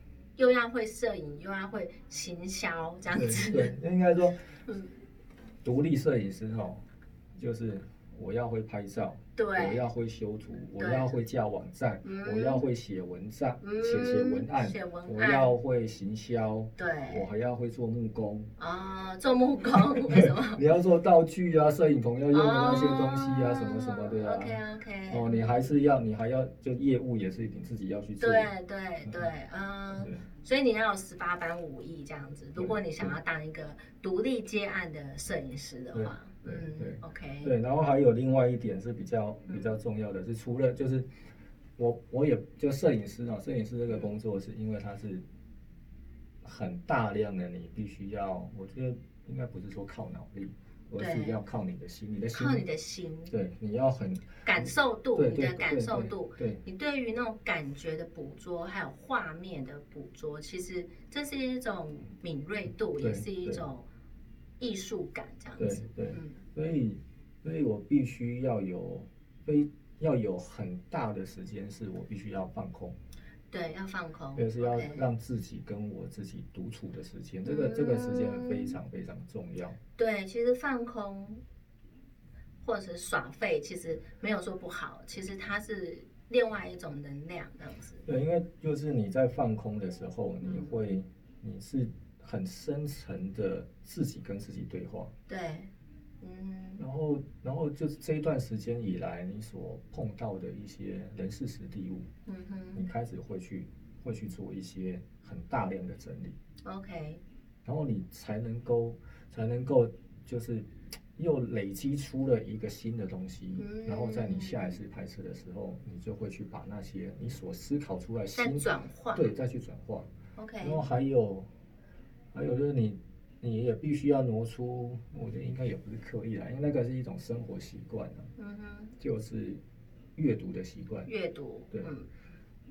又要会摄影，又要会行销这样对子。对，那应该说嗯，独立摄影师哦，就是我要会拍照，我对，要会修图，我对要会架网站，嗯我要会写文章，嗯写写文案，写文我案要会行销，我对，还要会做木工，哦，做木工为什么？你要做道具啊，摄影棚要用的那些东西啊，哦什么什么的啊。 OK OK。哦，你还是要，你还要就业务也是你自己要去做。对对对，嗯，对所以你要有十八般武艺这样子。如果你想要当一个独立接案的摄影师的话，对对嗯对，OK，对，然后还有另外一点是比较比较重要的是，除了就是我我也就摄影师啊，摄影师这个工作是因为它是很大量的，你必须要，我觉得应该不是说靠脑力，而对是要靠你的心，你的心靠，你的心对，你要很感受度，对你对的感对受对度，对你对于那种感觉的捕捉，还有画面的捕捉，其实这是一种敏锐度，对也是一种艺术感，这样对子。对，嗯，所以所以我必须要有非要有很大的时间是我必须要放空。对，要放空，对，是要 OK 让自己跟我自己独处的时间，这个这个时间非常非常重要。对，其实放空或者是耍废，其实没有说不好，其实它是另外一种能量，这样子。对，因为就是你在放空的时候，你嗯会你是很深层的自己跟自己对话，对，嗯，然后然后就是这一段时间以来，你所碰到的一些人事实地物，嗯你哼开始会去会去做一些很大量的整理， ，OK，然后你才能够才能够就是又累积出了一个新的东西，嗯然后在你下一次拍摄的时候，你就会去把那些你所思考出来再新转换对再去转化，然后，OK，还有还有就是你你也必须要挪出，我觉得应该也不是刻意啦，因为那个是一种生活习惯啊，嗯哼，就是阅读的习惯。阅读，对嗯，